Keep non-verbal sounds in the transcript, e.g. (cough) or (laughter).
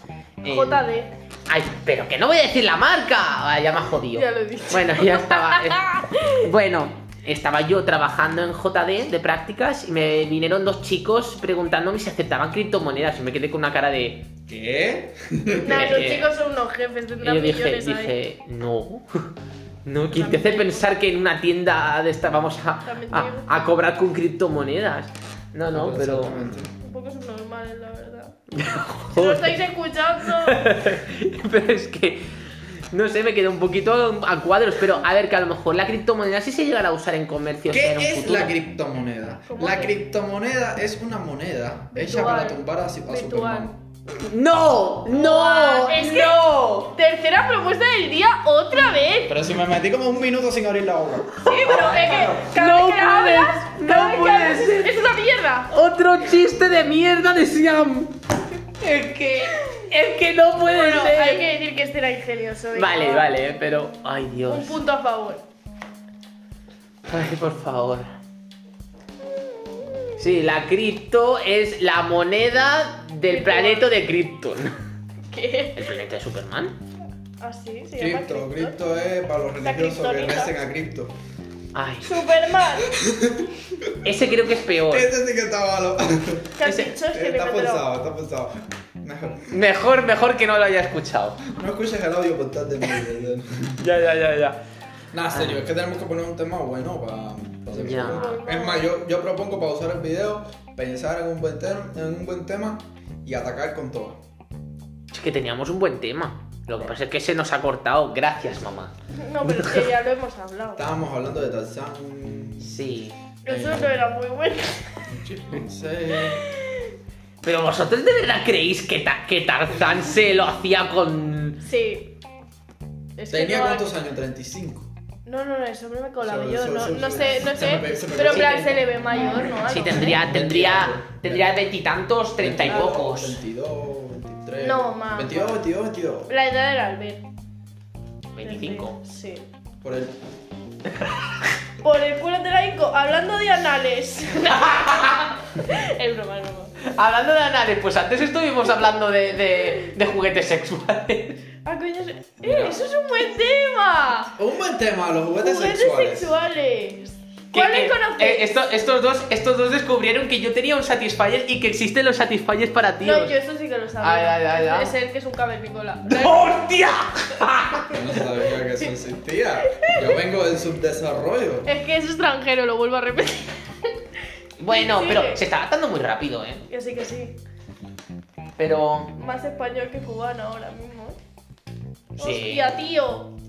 En- JD. Ay, pero que no voy a decir la marca. Ah, ya me ha jodido. Ya lo he dicho. Bueno, ya (laughs) estaba. eh, bueno, estaba yo trabajando en JD de prácticas y me vinieron dos chicos preguntándome si aceptaban criptomonedas y me quedé con una cara de. ¿Qué? Nah, Eh, los eh. chicos son unos jefes, Y tendrán eh, yo dije, millones ahí. dije, no. (laughs) No, que te hace pensar que en una tienda de esta vamos a, También a- te digo. a cobrar con criptomonedas. No, no, pero. Exactamente. Un poco subnormales, (laughs) la verdad. Si lo estáis escuchando. (laughs) Pero es que, no sé, me quedo un poquito a cuadros. Pero a ver, que a lo mejor la criptomoneda sí se llegará a usar en comercios ¿Qué en un es futuro. la criptomoneda? ¿Cómo La que? criptomoneda es una moneda hecha Virtual. para tumbar a, a Virtual. Superman. ¡No! ¡No! Buah, es que- ¡No! Tercera propuesta del día, otra vez. Pero si me metí como un minuto sin abrir la boca. Sí, pero es que. Cada No vez que puedes, hablas, no cada vez que puede hablas es- ser. Es una mierda. ¡Otro chiste de mierda de Siam! Es que. Es que no puede Bueno, ser. hay que decir que este era ingenioso. venga, Vale, va. vale, eh, pero. Ay, Dios. Un punto a favor. Ay, por favor. Sí, la cripto es la moneda del planeta de Krypton. ¿Qué? ¿El planeta de Superman? Así se llama. Cripto, cripto es para los La religiosos que kriptonita. recen a cripto. Ay, Superman. ese creo que es peor. Ese sí que está malo. ¿Qué has Ese- dicho? Es que me he eh, está enterado. forzado, está forzado. Mejor. Mejor, mejor que no lo haya escuchado. No escuches el audio por de mí. Ya, ya, ya, ya. Nada, serio, es que tenemos que poner un tema bueno para... Ya. Es más, yo, yo propongo pausar el video, pensar en un, buen tem- en un buen tema y atacar con todo. Es que teníamos un buen tema. Lo que pasa es que se nos ha cortado. Gracias, mamá. No, pero es que ya lo hemos hablado. Estábamos hablando de Tarzán... Sí. Eso no era muy bueno. chimpancé. Pero vosotros de verdad creéis que, Ta- que Tarzán se lo hacía con. Sí. Es que ¿Tenía no- cuántos años? 35. No, no, no, el hombre me colaba Sobre- yo, sobre- no, sobre- no sé, no se sé, me ve- se me pero ve. en plan se le ve mayor, ¿no? Al Sí, hombre. tendría, tendría, tendría veintitantos, treinta y pocos. 22, 23... No, más. 22, 22, 22. La edad era Albert. 25. Sí. sí. Por el... Por el culo de la Inco, hablando (laughs) de anales. es broma, es broma. Hablando de anales, pues antes estuvimos hablando de, de, de juguetes sexuales. Ah, coño, eso- eh, eso es un buen tema. Un buen tema, los juguetes, Juguetes sexuales. sexuales. Que- ¿Cuál que- le eh, conoces? esto- estos, dos, estos dos descubrieron que yo tenía un Satisfyer y que existen los Satisfyers para ti. no, yo eso sí que lo sabía. Ay, ay, ay, ay. Es el que es un cavernícola. ¡Hostia! Yo no sabía que eso existía. Yo vengo del subdesarrollo. Es que es extranjero, lo vuelvo a repetir. Bueno, Sí. pero se está adaptando muy rápido, ¿eh? (laughs) Que sí, que sí. Pero... Más español que cubano ahora mismo. ¿eh? Sí. Hostia, tío.